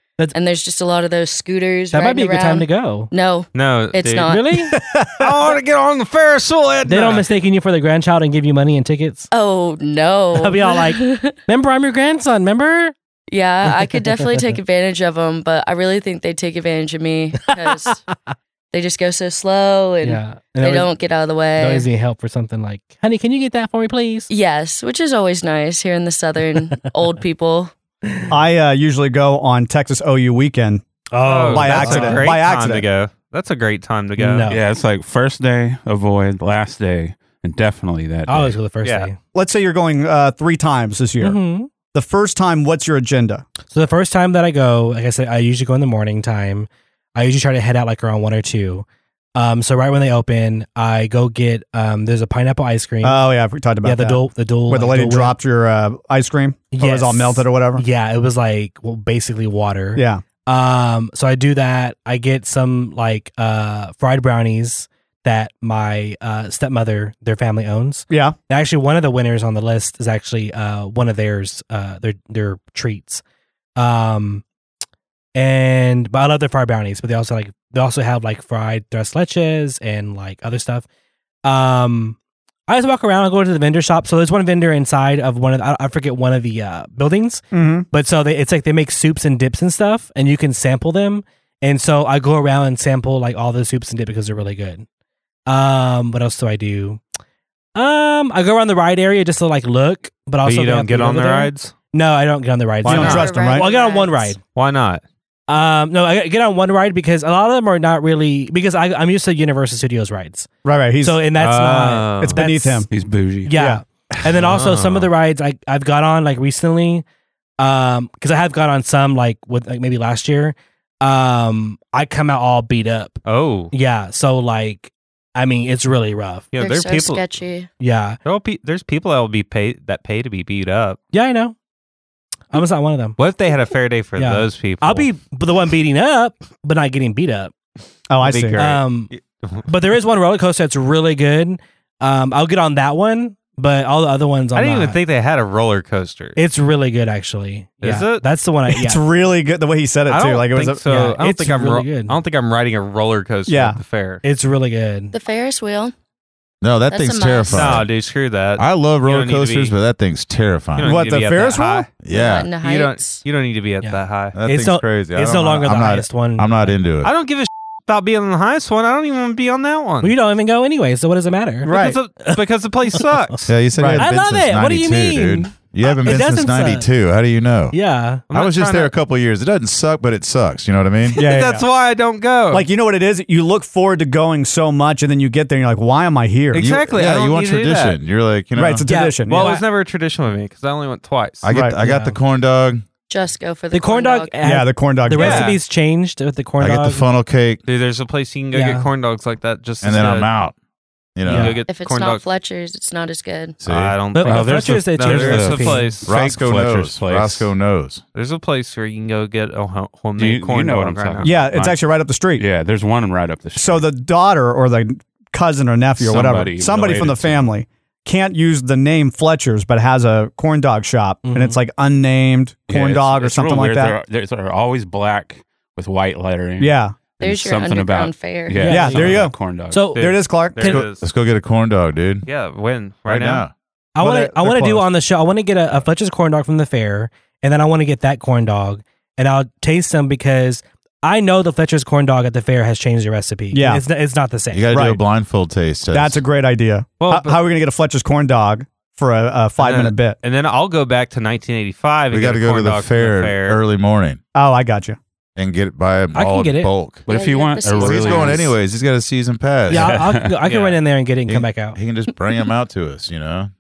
That's- and there's just a lot of those scooters. that might be a riding good time around. to go. No, No, It's dude. not. Really? I want to get on the Ferris wheel. they don't mistaken you for the grandchild and give you money and tickets. Oh no! I'll be all like- Remember, I'm your grandson. Remember? yeah, I could definitely take advantage of them, but I really think they take advantage of me because they just go so slow and yeah. And they always- don't get out of the they way. always need help for something like, honey, can you get that for me, please? Yes, which is always nice here in the southern old people. I uh, usually go on Texas OU weekend. Oh, By that's accident. A great By time accident. to go. That's a great time to go. No. Yeah, it's like first day, avoid, last day, and definitely that I always day. go the first Yeah. day. Let's say you're going uh, three times this year. Mhm. The first time, what's your agenda? So the first time that I go, like I said, I usually go in the morning time. I usually try to head out like around one or two. Um, so right when they open, I go get um, there's a pineapple ice cream. Oh yeah, we talked about yeah, the that. dual, the dual, where the like, lady Dole Whip. dropped your uh, ice cream. Or it was all Yes. melted or whatever. Yeah, it was like well, basically water. Yeah. Um, so I do that. I get some like uh fried brownies that my uh stepmother, their family owns. Yeah. Actually, one of the winners on the list is actually uh one of theirs, uh their their treats. Um and but I love their fried brownies, but they also like they also have like fried tres leches and like other stuff. Um I just walk around, I go to the vendor shop. So there's one vendor inside of one of the, I- I forget one of the uh buildings. Mm-hmm. But so they, it's like they make soups and dips and stuff, and you can sample them. And so I go around and sample like all the soups and dip because they're really good. Um, what else do I do? Um, I go around the ride area just to like look, but But also you they have don't get to on the go there. rides? No, I don't get on the rides. Why no. not? trust 'em, right? Well, I get on one ride. Why not? Um, no, I get on one ride because a lot of them are not really because I, I'm used to Universal Studios rides. Right, right. He's uh, so and that's not Oh. it's beneath that's- him. He's bougie. yeah. And then also some of Oh. the rides I I've got on like recently, um, because I have got on some like with like maybe last year, um, I come out all beat up. Oh. Yeah, so like, I mean, it's really rough. Yeah, They're there so are people. sketchy. Yeah, There'll be, there's people that will be paid that pay to be beat up. yeah, I know. I was not one of them. What if they had a fair day for Yeah. those people? I'll be the one beating up, but not getting beat up. Oh, I Be see. great. Um, but there is one roller coaster that's really good. Um, I'll get on that one, but all the other ones, I'm I didn't even not. think they had a roller coaster. it's really good actually. Is yeah, it? That's the one. I, yeah, It's really good the way he said it I too. don't Like it was think a, so. yeah, I don't it's think I'm. really ro- good. I don't think I'm riding a roller coaster Yeah. at the fair. it's really good. The Ferris wheel. No, that That's thing's a must. terrifying. no, dude, screw that. I love You don't roller need to coasters, be- but that thing's You terrifying. don't What, need to the be up Ferris that wheel? high. Yeah, Not in the You heights. don't. You don't need to be at Yeah. that high. that It's thing's no- crazy. I it's no don't- longer I'm the not, highest one. I'm not into it. I don't give a shit about being on the highest one. I don't even want to be on that one. well, you don't even go anyway, so what does it matter? Right. Because, the, because the place sucks. Yeah, you said Right. you haven't I been love since it. What do you 92, mean? dude. You haven't It been since doesn't suck. '92. How do you know? Yeah. I'm I not was just trying there a to- couple years. It doesn't suck, but it sucks. You know what I mean? Yeah, yeah, That's yeah. why I don't go. Like you know what it is? You look forward to going so much, and then you get there, and you're like, "Why am I here?" Ex- You- Exactly. I Yeah, don't you want need to do that. tradition. You're like, you know, right? It's a Yeah. tradition. well, it yeah. was never a tradition with me because I only went twice. I get, Right, I got yeah. the corn dog. Just go for the, The corn dog. yeah, the corn dog. the did. rest- recipes changed with the corn I dog. get the funnel cake, Dude, there's a place you can go Yeah. get corn dogs like that. Just and then instead. I'm out. You know, You can Yeah. go get If it's corn not dogs. Fletcher's, it's not as good. See? I don't But think Oh, there's Fletcher's, a- they no, changed the there's a recipe. place. Roscoe Fake knows. Fletcher's place. Roscoe knows. There's a place where you can go get a ho- homemade Do you- you corn know what dog I'm right now. talking yeah, it's Mine. actually right up the street. Yeah, there's one right up the street. So the daughter or the cousin or nephew or Somebody whatever, somebody from the related to. family, can't use the name Fletcher's, but has a corn dog shop, Mm-hmm. and it's like unnamed Yeah, corn it's- dog or it's real something like weird. that. They're, they're, they're always black with white lettering. Yeah, And There's your something underground about fair. yeah, Yeah, something there you about go. Corn dog. So Dude, there it is, Clark. There Let's it go- is. Let's go get a corn dog, dude. Yeah, when right, now. I Well, want uh, they're- to. I want they're to do closed. on the show. I want to get a, a Fletcher's corn dog from the fair, and then I want to get that corn dog, and I'll taste them because I know the Fletcher's corn dog at the fair has changed the recipe. Yeah. it's not, it's not the same. You got to do a Right. blindfold taste test. that's a great idea. Well, how, but- Uh, how are we gonna get a Fletcher's corn dog for a, a five minute bit? And then I'll go back to 1985. We and got to get a go corn to the dog from the fair, fair. early morning Oh, I got you. and get it by can all get in it. bulk. but Yeah, if you you want have a the Well, really he's going anyways. He's got a season pass. Yeah, I'll, I'll, I can Yeah. run in there and get it and He come can- back out. He can just bring them out to us. You know.